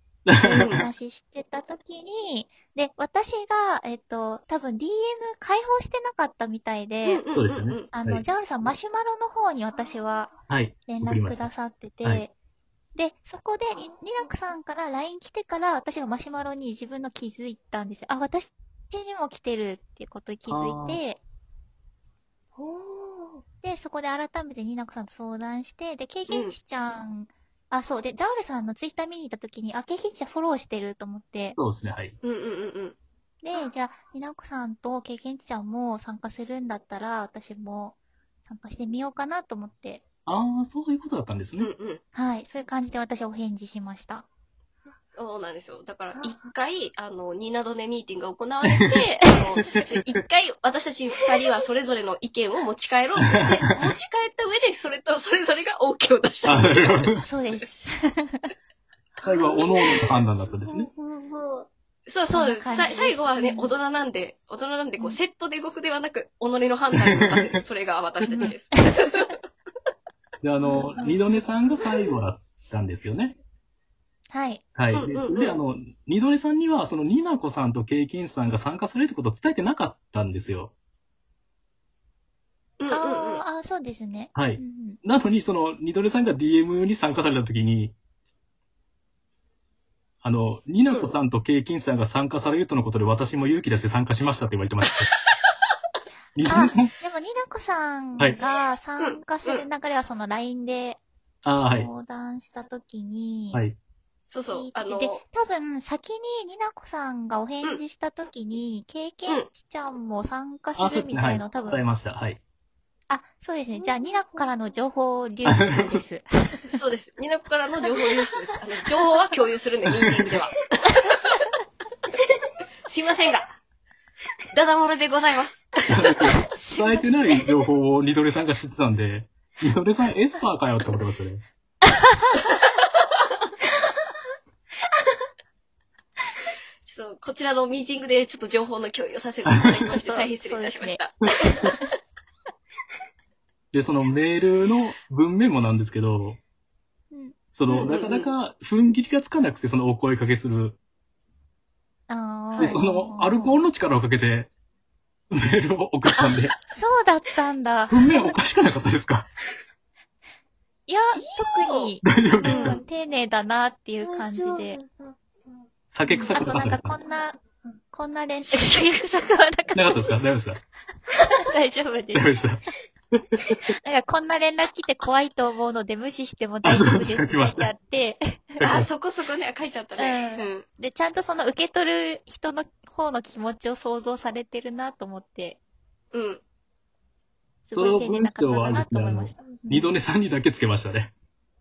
話してた時に、で、私が、えっと、多分 DM 開放してなかったみたいで、んんんんそうでしたねあの、はいジャオルさんマシュマロの方に私ははい。連送り絡まくしたださってて、はいで、そこで、リリナクさんから LINE 来てから、私がマシュマロに自分の気づいたんですよ。あ、私にも来てるっていうことに気づいて、おー。で、そこで改めてニナコさんと相談して、で、経験値ちゃん、あ、そう、で、ジャオルさんのツイッター見に行った時に、あ、経験値ちゃんフォローしてると思って、そうですね、はい。うんうんうんうん。で、じゃあ、ひなこさんと経験値ちゃんも参加するんだったら、私も参加してみようかなと思って、ああ、そういうことだったんですうんね。うん。はい、そういう感じで私お返事しました。そうなんですよ。だからあ、一回、あの、ニーナドネミーティングが行われて、あの、ちょ一回、私たち二人はそれぞれの意見を持ち帰ろうとして、持ち帰った上で、それと、それぞれが OK を出したあんなで。るほどそうです。 最後は、おのおのの判断だったんですほうね。ほうほう。そうそうです。そんな感じさです最後はねう、ん大人なんで、大人なんで、こうう、んセットで動くではなく、己の判断に任せる。それが私たちです。で、あの、二度寝さんが最後だったんですよね。 はい。はい。うんうんで、うんそれで、あの、二度寝さんには、その、になこさんと経験者さんが参加されるってことを伝えてなかったんですよ。あ、そうですね。はういん。うんなのに、その、ニドレさんが DM に参加されたときに、あの、ニナコさんとケイキンさんが参加されるとのことで、私も勇気出して参加しましたって言われてました。ニナコさんでも、ニナコさんはいが参加する流れは、その LINE であーはい。相談したときに、はい。そう聞そうい、てあので、、多分、先にニナコさんがお返事したときに、経験値ちゃんも参加すあ、そうるですみね。たはいい。の、多伝え分、ました。はい。あ、そうですね。じゃあ、ニナコからの情報流出です。そうです。ニナコからの情報流出です。あの、情報は共有するんで、ミーティングで は。すいませんが、ダダ漏れでございます。伝えてない情報をニドレさんが知ってたんで、ニドレさんエスパーかよって思ってましたね。ちょっと、こちらのミーティングでちょっと情報の共有をさせていただきまして、大変失礼いたしま した。で、そのメールの文面もなんですけど、うんそうんの、うんうなんかなか踏ん切りがつかなくて、そのお声かけする。あーで、その、アルコールの力をかけて、メールを送ったんで、そうだったんだ。文面おかしくなかったですかいや、特に、大丈夫ですうかん、丁寧だなっていう感じで。。酒臭あくなとかったでなんかすかこんな、こんな練習が臭くはなかった。なかったですか大丈夫ですか大丈夫で大丈夫す。でした。なんかこんな連絡来て怖いと思うので無視しても大丈夫ですって書いてあって、あ、そこそこね、書いてあったね。ううんん。で、ちゃんとその受け取る人の方の気持ちを想像されてるなと思って、うん。すごい丁寧な方だなと思いました。二度寝三にだけつけましたね。